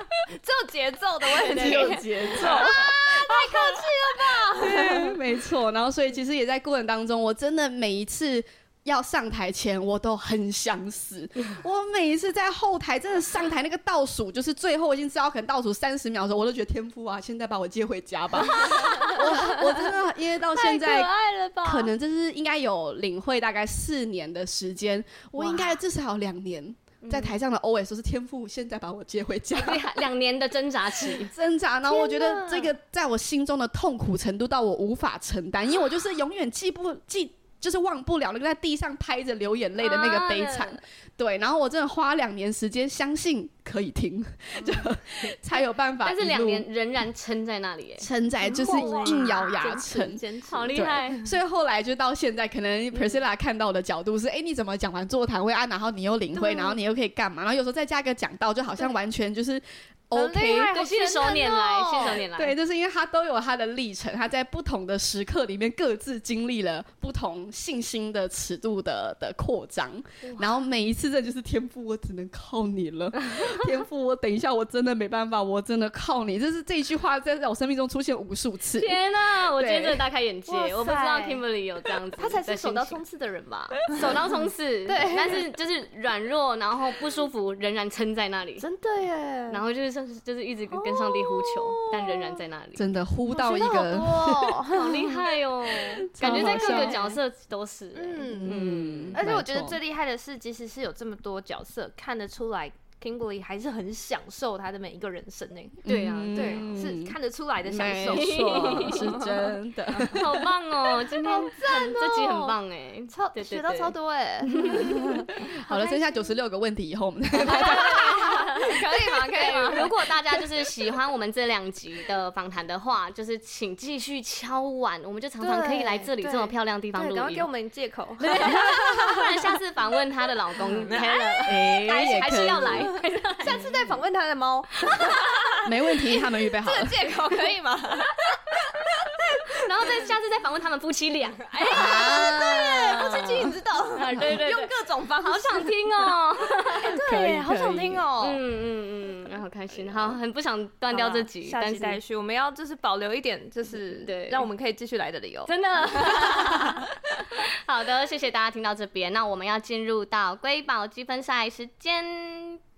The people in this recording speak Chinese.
只有节奏的问只题，有节奏。啊太客气了吧？ 对，没错。然后，所以其实也在过程当中，我真的每一次要上台前，我都很想 死。我每一次在后台，真的上台那个倒数，就是最后已经知道可能倒数三十秒的时候，我都觉得天赋啊，现在把我接回家 吧。我我真的因为到现太在可爱了吧？可能这是应该有领会大概四年的时间，我哇应该至少有两年嗯在台上的 OS 说是天赋，现在把我接回家。，厉害两 年的挣扎期 挣扎，然后我觉天得哪这个在我心中的痛苦程度到我无法承担，因为我就是永远记不记，就是忘不了那个在地上拍着流眼泪的那个悲惨。对，然后我真的花两年时间，相信可以停，就 才有办法。但是两年仍然撑在那里耶，撑在，就是哇硬咬牙坚持撑。坚持，好厉对害！所以后来就到现在，可能 Priscilla 看到的角度是，哎、你怎么讲完座谈会啊，然后你又领会，对然后你又可以干嘛，然后有时候再加个讲道，就好像完全就是很厉 OK。害对，好信手神拈哦来，信手拈来，对，就是因为他都有他的历程，他在不同的时刻里面各自经历了不同信心的尺度的的扩张，然后每一次这就是天赋，我只能靠你 了，天赋，我等一下我真的没办法，我真的靠你，就是这一句话在在我生命中出现无数次。天哪、我今天对真的大开眼界，哇我不知道塞 Kimberly 有这样子，他才是手到冲，刺的人吧？手到冲刺， 对但是就是软弱，然后不舒服，仍然撑在那里，真的哦耶！然后就是就是就是一直跟上帝呼求，但仍然在那里，真的呼我到一学到好个多 哦好厉害 哦，超感觉在各好个笑角色都是、嗯，嗯，嗯而且我觉没得错最厉害的是，即使是有这么多角色，看得出来 Kimberly 还是很享受她的每一个人生呢、欸对啊，嗯对，是看得出来的享受。没 错，是真的。好棒哦，今天很这集很棒哎，超对对学到对超多哎、好了，剩下九十六个问题以后，我们再可以吗？可以 吗？对，如果大家就是喜欢我们这两集的访谈的话，就是请继续敲碗，我们就常常可以来这里对这么漂亮的地方对，录赶快音给我，们借 口。不然下次访问她的老公 Karen，哎还是还是要 来，下次再访问他的猫，没问题，他们预备好了。借口可 以吗？然后再下次再访问他们夫妻俩，哎，不是金鱼知道，啊对对对用各种方好式，想听 哦，可以 对，好想听哦。嗯嗯嗯嗯，好开心，好，很不想断好掉啦这集，下但期再是续。我们要就是保留一点，就是对让我们可以继续来的理由。真的。 好的，谢谢大家听到这边，那我们要进入到瑰宝积分赛时间。